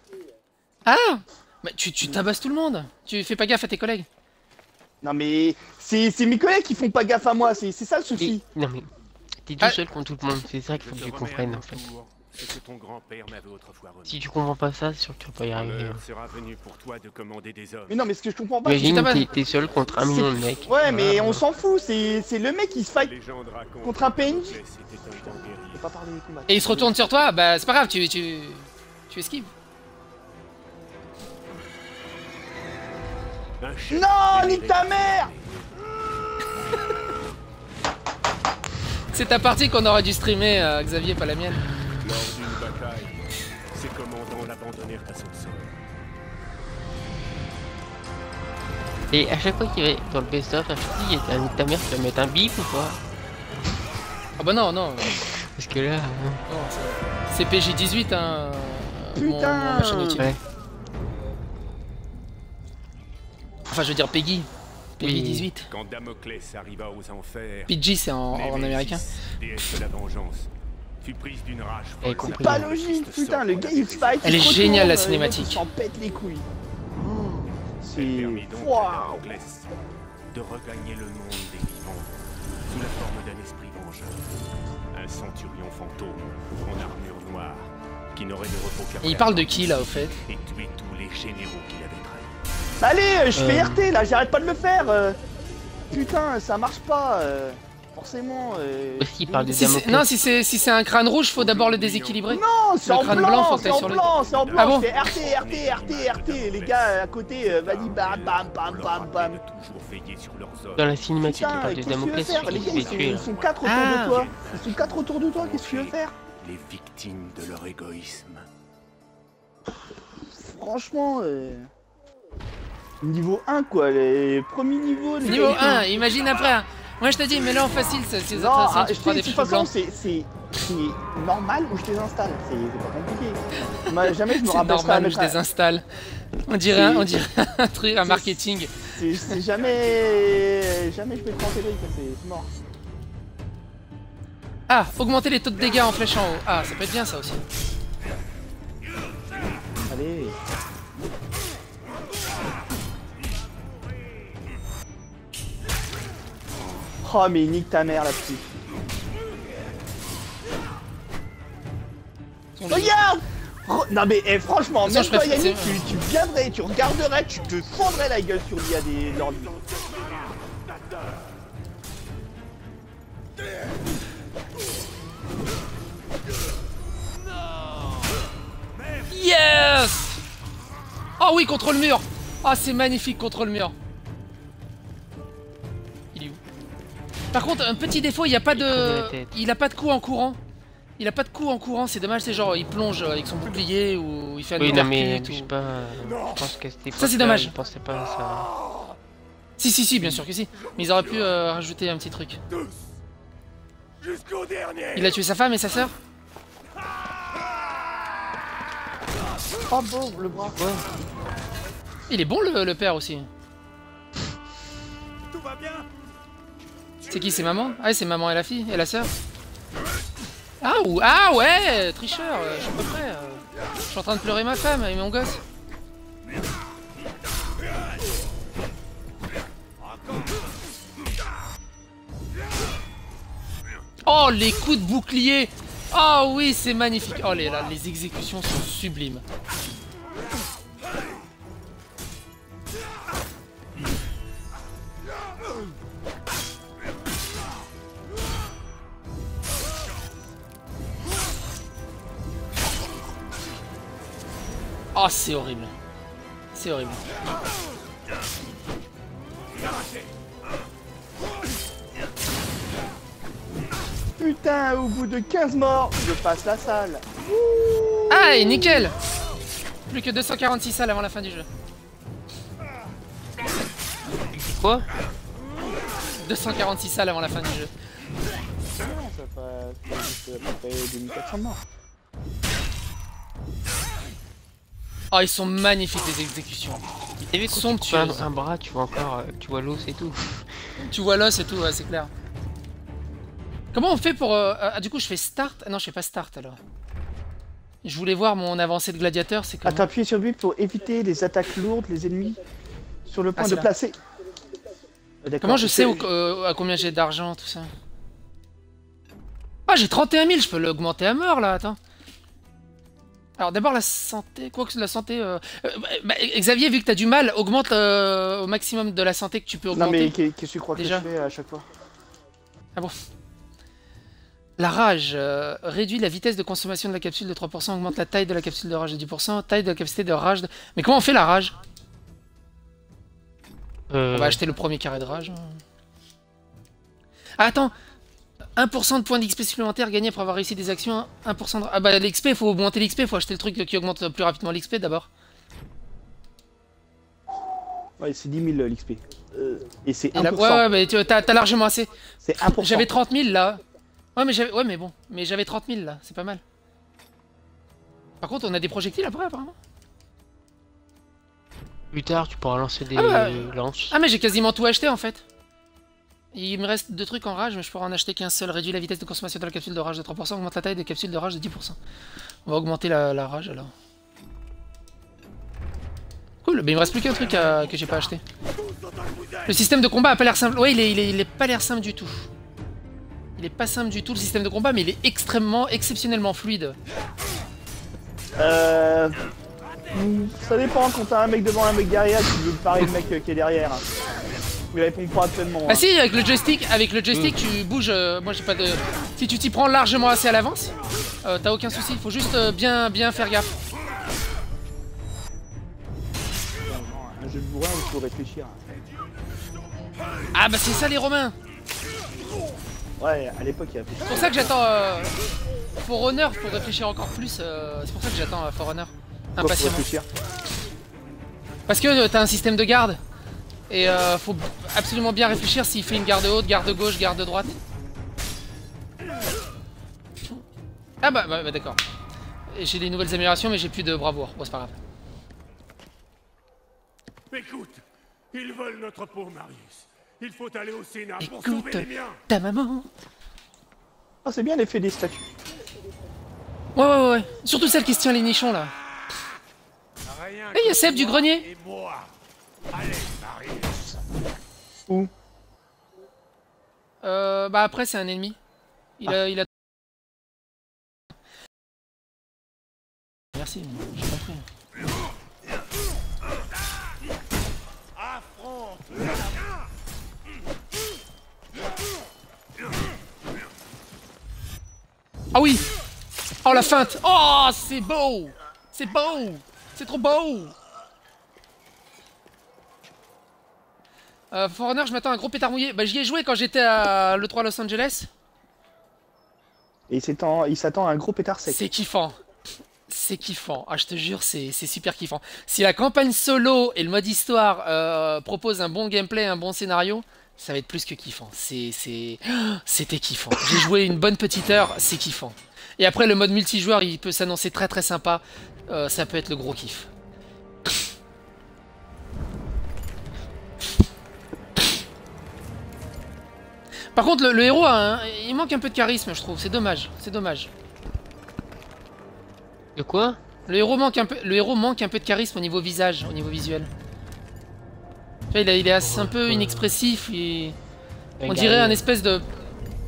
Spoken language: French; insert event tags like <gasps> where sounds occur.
Ah Mais tu, tu tabasses tout le monde Tu fais pas gaffe à tes collègues Non mais c'est mes collègues qui font pas gaffe à moi, c'est ça le Et- souci. Non mais, t'es tout Ah. seul contre tout le monde, c'est ça qu'il faut que tu comprennes en fait. Mon tour ce que ton grand-père m'avait autrefois remis. Si tu comprends pas ça, c'est sûr que tu vas pas y arriver. L'heure sera venue pour toi de commander des hommes. Mais non mais ce que je comprends pas. c'est- t'es seul contre un million de mecs. Ouais mais on s'en fout, c'est c'est le mec qui se fight. Contre un PNJ. Et il se retourne sur toi Bah c'est pas grave, tu, tu, tu esquives. Non, nique ta mère. C'est ta partie qu'on aurait dû streamer, euh, Xavier, pas la mienne. Lors d'une bataille, ses commandants l'abandonnèrent à son sort. Et à chaque fois qu'il avait dans le best-of, à chaque fois il y a ta, mère qui va mettre un bip ou pas Ah bah non, non. Parce que là, non, c'est- c'est PJ18, hein. Putain. mon ouais. Enfin, je veux dire Peggy. Peggy 18. Quand Damoclès arriva aux enfers, PG, c'est en, américain. déesse de la vengeance, fut prise d'une rage Elle est folle. comprise. Pas logique, putain, le gars il se fight. Elle est géniale, la euh, cinématique. S'en pète les couilles. C'est. Damoclès de regagner le monde des vivants sous la forme d'un esprit vengeur. Un centurion fantôme en armure noire qui n'aurait de repos Et il parle de qui là au fait et tué tous les généraux qu'il avait trahis. Allez, euh, je fais Euh. RT là, j'arrête pas de le faire. euh. Putain, ça marche pas. euh. Forcément. euh. Aussi, il parle Si c'est-. Non, si c'est si c'est un crâne rouge, faut d'abord le déséquilibrer. Non, c'est en crâne blanc, c'est en le- blanc, c'est en blanc. Ah bon fais RT, RT, RT, RT. Les gars à côté, euh, vas-y, bam, bam, bam, bam, bam. toujours veiller sur leurs hommes. Dans la cinématique, il Putain, parle de qu'est-ce que tu veux Damoclès, Les gars, ils sont, tuer. ils là. sont quatre autour Ah. de toi. Ils sont quatre autour de toi, qu'est-ce que tu veux faire? Les victimes de leur égoïsme. Franchement, euh... niveau 1 quoi, les premiers niveaux. les Niveau gars, 1, imagine après. Moi je te dis, mais là en facile, c'est ces Non, ah, je sais, des de toute façon, c'est c'est- c'est normal où je les installe, c'est c'est pas compliqué. <laughs> Moi, jamais je me C'est rappelle à normal, je mettre à- désinstalle. On dirait, un, on dirait un truc, un marketing. C'est c'est jamais. Jamais je peux te tenter c'est c'est mort. Ah, augmenter les taux de dégâts en flèche en haut. Ah, ça peut être bien ça aussi. Allez. Oh, mais nique ta mère la petite. Regarde Re- Non mais eh, franchement, même toi Yannick, tu, tu viendrais, tu regarderais, tu te fendrais la gueule sur l'IA des. Yes Oh oui, contre le mur Ah, c'est magnifique contre le mur. Par contre, un petit défaut, il n'y a pas de... Il a pas de coup en courant. Il a pas de coup en courant, c'est dommage, c'est genre, il plonge avec son bouclier ou il fait un Oui, non, mais je sais pas. Je pense que c'était Ça, c'est dommage. Je pensais pas à ça. Si, si, si, bien sûr que si. Mais ils auraient pu euh, rajouter un petit truc. Il a tué sa femme et sa sœur Oh bon, le bras. Il est bon le, le père aussi. C'est qui, c'est maman Ah, c'est maman et la fille Et la sœur Ah, ou... ah ouais Tricheur, euh, je suis pas prêt. euh. Je suis en train de pleurer ma femme et mon gosse. Oh, les coups de bouclier Oh oui, c'est magnifique Oh, les, là, les exécutions sont sublimes. Oh, c'est horrible. C'est horrible. Putain, au bout de 15 morts, je passe la salle. Ah, et nickel Plus que 246 salles avant la fin du jeu. Quoi 246 salles avant la fin du jeu. Ça fait ça fait à peu près 2400 morts. Oh, ils sont magnifiques les exécutions. T'as vu quand tu un, un bras, tu vois encore, euh, tu vois l'os et tout. <laughs> Tu vois l'os et tout, ouais, c'est clair. Comment on fait pour... euh, Ah, du coup, je fais start? Ah non, je fais pas start, alors. Je voulais voir mon avancée de gladiateur, c'est comment? Attends, appuyez sur lui pour éviter les attaques lourdes, les ennemis sur le point Ah, de là. placer. Ah. Comment je sais euh, à combien j'ai d'argent, tout ça? Ah, j'ai 31 000, je peux l'augmenter à mort, là, attends. Alors d'abord la santé, quoi que la santé... euh, euh, bah, bah, Xavier, vu que t'as du mal, augmente euh, au maximum de la santé que tu peux Non augmenter. mais qu'est- qu'est-ce que tu crois Déjà. que je fais à chaque fois? Ah bon? La rage euh, réduit la vitesse de consommation de la capsule de 3%, augmente la taille de la capsule de rage de 10%, taille de la capacité de rage de... Mais comment on fait la rage? Euh, On va acheter le premier carré de rage. Ah, attends 1% de points d'XP supplémentaires gagnés pour avoir réussi des actions. 1% de... Ah bah l'XP, il faut augmenter l'XP, il faut acheter le truc qui augmente plus rapidement l'XP d'abord. Ouais, c'est 10 000 l'XP. Euh, et c'est Et là- 1%. Ouais, ouais, mais tu t'as largement assez. C'est 1%. J'avais 30 000 là. Ouais, mais j'avais... Ouais, mais bon. Mais j'avais 30 000 là, c'est pas mal. Par contre, on a des projectiles après, apparemment. Plus tard, tu pourras lancer des Ah bah. lances. Ah, mais j'ai quasiment tout acheté en fait. Il me reste deux trucs en rage, mais je pourrais en acheter qu'un seul. Réduit la vitesse de consommation de la capsule de rage de 3%, augmente la taille des capsules de rage de 10%. On va augmenter la, rage alors. Cool, mais il me reste plus qu'un truc que j'ai pas acheté. Le système de combat a pas l'air simple. Ouais, il est, pas l'air simple du tout. Il est pas simple du tout le système de combat, mais il est extrêmement, exceptionnellement fluide. Euh... Ça dépend quand t'as un mec devant un mec derrière, tu veux parer le mec euh, qui est derrière. Il répond pas actuellement. Bah hein. si, avec le joystick, avec le joystick, tu bouges. euh, moi, j'ai pas de. Si tu t'y prends largement assez à l'avance, euh, t'as aucun souci. Il faut juste euh, bien, bien faire gaffe. Un jeu de bourrin où il faut réfléchir. Ah bah c'est ça les Romains. Ouais, à l'époque il y a C'est pour ça que j'attends euh, For Honor pour réfléchir encore plus. c'est pour ça que j'attends For Honor impatiemment. Parce que t'as un système de garde et euh, faut absolument bien réfléchir s'il fait une garde haute, garde gauche, garde droite. Ah bah, bah, bah, d'accord. J'ai des nouvelles améliorations mais j'ai plus de bravoure. Bon c'est pas grave. Écoute, ils veulent notre peau, Marius. Il faut aller au Sénat pour sauver les miens. ta maman. Oh, c'est bien l'effet des statues. Ouais ouais ouais. Surtout celle qui se tient les nichons là. Rien Eh, y a que Seb du grenier. Et moi. Allez. Où Euh, bah après c'est un ennemi. Il a, il a... Merci, j'ai compris. Affronte Ah oui. Oh la feinte. Oh c'est beau. C'est beau. C'est trop beau euh, Forerunner, je m'attends à un gros pétard mouillé. Bah j'y ai joué quand j'étais à l'E3 Los Angeles. Et il s'attend à un gros pétard sec. C'est kiffant. C'est kiffant. Ah, je te jure, c'est super kiffant. Si la campagne solo et le mode histoire euh, proposent un bon gameplay, un bon scénario, ça va être plus que kiffant. <gasps> C'était kiffant. J'ai joué une bonne petite heure, c'est kiffant. Et après, le mode multijoueur, il peut s'annoncer très très sympa. Euh, ça peut être le gros kiff. Par contre, le, le héros, a un- il manque un peu de charisme, je trouve. C'est dommage. C'est dommage. De quoi? Le héros manque un peu, le héros manque un peu de charisme au niveau visage, au niveau visuel. Tu vois, il, a- il est assez- un peu inexpressif. et on dirait un espèce de